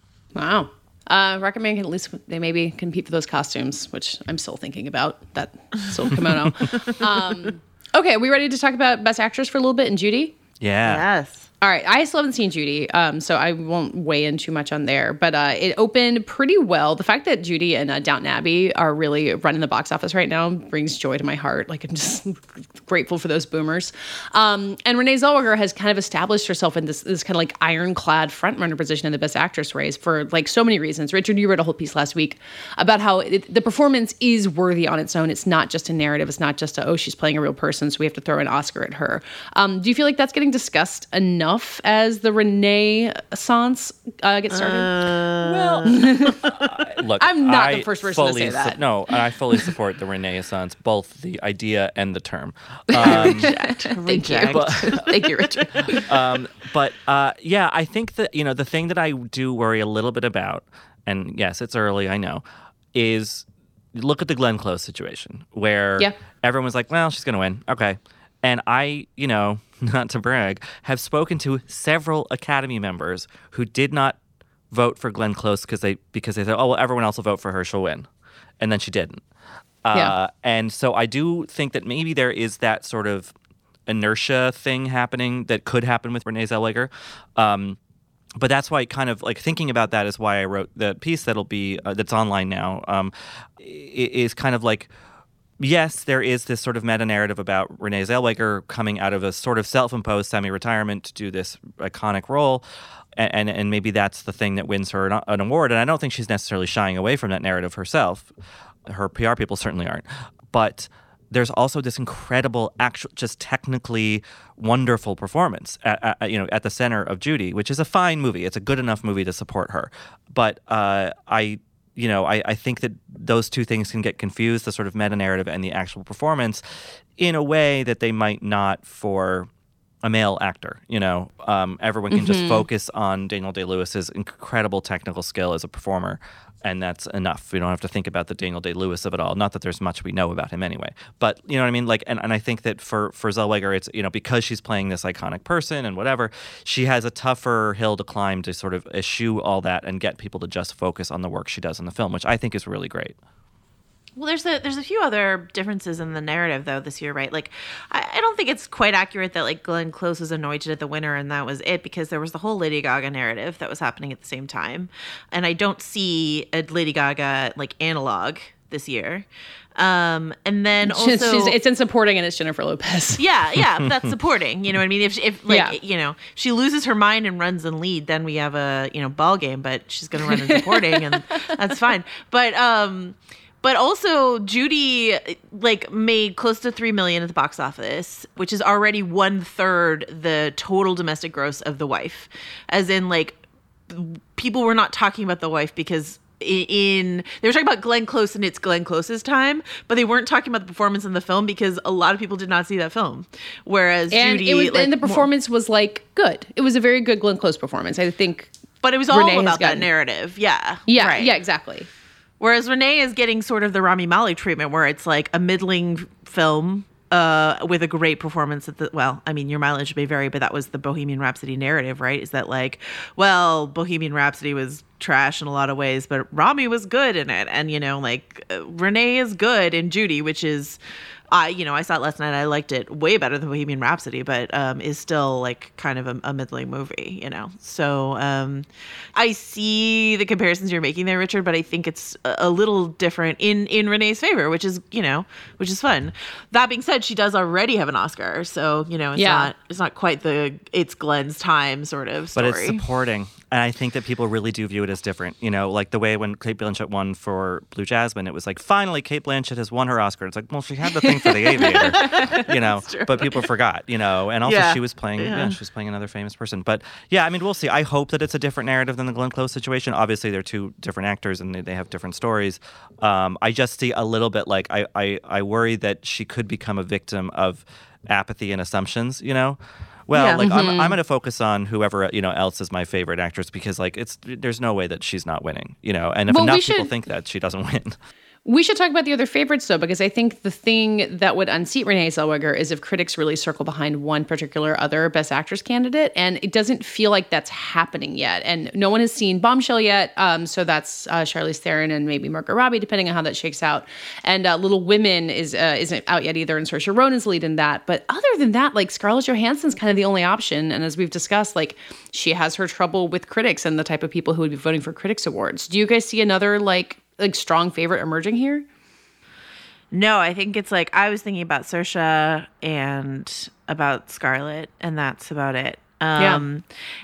Wow. Uh, recommend can at least they maybe compete for those costumes, which I'm still thinking about that silk kimono. um, okay, we ready to talk about Best Actress for a little bit and Judy? Yeah. yes All right, I still haven't seen Judy, um, so I won't weigh in too much on there. But uh, it opened pretty well. The fact that Judy and uh, Downton Abbey are really running the box office right now brings joy to my heart. Like I'm just grateful for those boomers. Um, and Renee Zellweger has kind of established herself in this this kind of like ironclad frontrunner position in the Best Actress race for like so many reasons. Richard, you wrote a whole piece last week about how it, the performance is worthy on its own. It's not just a narrative. It's not just a oh she's playing a real person, so we have to throw an Oscar at her. Um, do you feel like that's getting discussed enough as the Renaissance uh, gets started? Look, I'm not the first person to say that. su- no, I fully support the Renaissance, both the idea and the term. Um, Thank you. Thank you, Richard. um, but uh, yeah, I think that you know the thing that I do worry a little bit about, and yes, it's early, I know, is look at the Glenn Close situation where Yeah. everyone was like, "Well, she's going to win," okay, and I, you know, not to brag, have spoken to several Academy members who did not vote for Glenn Close because they because they said, "Oh, well, everyone else will vote for her, she'll win," and then she didn't. Uh, Yeah. And so I do think that maybe there is that sort of inertia thing happening that could happen with Renee Zellweger. Um, but that's why kind of like thinking about that is why I wrote the piece that'll be uh, that's online now. Um, is kind of like yes, there is this sort of meta narrative about Renee Zellweger coming out of a sort of self-imposed semi-retirement to do this iconic role, and and, and maybe that's the thing that wins her an, an award. And I don't think she's necessarily shying away from that narrative herself. Her PR people certainly aren't, but. There's also this incredible, actual, just technically wonderful performance at, at, you know at the center of Judy, which is a fine movie. It's a good enough movie to support her. But uh, I you know, I, I think that those two things can get confused the sort of meta narrative and the actual performance in a way that they might not for a male actor. You know, um, everyone can just focus on Daniel Day Lewis's incredible technical skill as a performer. And that's enough. We don't have to think about the Daniel Day Lewis of it all. Not that there's much we know about him anyway. But you know what I mean? Like, and, and I think that for for Zellweger, it's you know because she's playing this iconic person and whatever, she has a tougher hill to climb to sort of eschew all that and get people to just focus on the work she does in the film, which I think is really great. Well, there's a there's a few other differences in the narrative though this year, right? Like, I, I don't think it's quite accurate that like Glenn Close was anointed at the winner and that was it because there was the whole Lady Gaga narrative that was happening at the same time, and I don't see a Lady Gaga like analog this year. Um, and then also, She's- she's- it's in supporting and it's Jennifer Lopez. yeah, yeah, that's supporting. You know what I mean? If if like Yeah. you know she loses her mind and runs in lead, then we have a you know ball game. But she's going to run in supporting, and that's fine. But um, but also Judy like made close to three million at the box office, which is already one third the total domestic gross of The Wife, as in like people were not talking about The Wife because. In they were talking about Glenn Close and it's Glenn Close's time, but they weren't talking about the performance in the film because a lot of people did not see that film. Whereas And Judy, it was, like, and the more- performance was like good. It was a very good Glenn Close performance. I think. but it was all Renee about that gotten- narrative. Yeah, Yeah, right. yeah, exactly. Whereas Renee is getting sort of the Rami Malek treatment, where it's like a middling film uh, with a great performance. At the well, I mean, your mileage may vary, but that was the Bohemian Rhapsody narrative, right? Is that like, well, Bohemian Rhapsody was trash in a lot of ways, but Rami was good in it, and you know, like uh, Renee is good in Judy, which is I, you know, I saw it last night. I liked it way better than Bohemian Rhapsody, but um, is still like kind of a, a middling movie, you know. So um, I see the comparisons you're making there, Richard, but I think it's a, little different in in Renee's favor, which is you know, which is fun. That being said, she does already have an Oscar, so you know, it's Yeah. not it's not quite the it's Glenn's time sort of but it's supporting. And I think that people really do view it as different. You know, like the way when Cate Blanchett won for Blue Jasmine, it was like, finally, Cate Blanchett has won her Oscar. It's like, well, she had the thing for The Aviator, you know, but people forgot, you know, and also Yeah. she was playing, yeah. Yeah. she was playing another famous person. But yeah, I mean, we'll see. I hope that it's a different narrative than the Glenn Close situation. Obviously, they're two different actors and they, they have different stories. Um, I just see a little bit like I, I, I worry that she could become a victim of apathy and assumptions, you know? Well, Yeah. like I'm, I'm mm-hmm. going to focus on whoever you know else is my favorite actress because like it's there's no way that she's not winning, you know. And if Well, we enough people should- think that she doesn't win, We should talk about the other favorites, though, because I think the thing that would unseat Renee Zellweger is if critics really circle behind one particular other Best Actress candidate, and it doesn't feel like that's happening yet. And no one has seen Bombshell yet, um, so that's uh, Charlize Theron and maybe Margot Robbie, depending on how that shakes out. And uh, Little Women is uh, isn't out yet either, and Saoirse Ronan's lead in that. But other than that, like Scarlett Johansson's kind of the only option. And as we've discussed, like she has her trouble with critics and the type of people who would be voting for critics awards. Do you guys see another like like strong favorite emerging here? No, I think it's like I was thinking about Saoirse and about Scarlett, and that's about it. Um,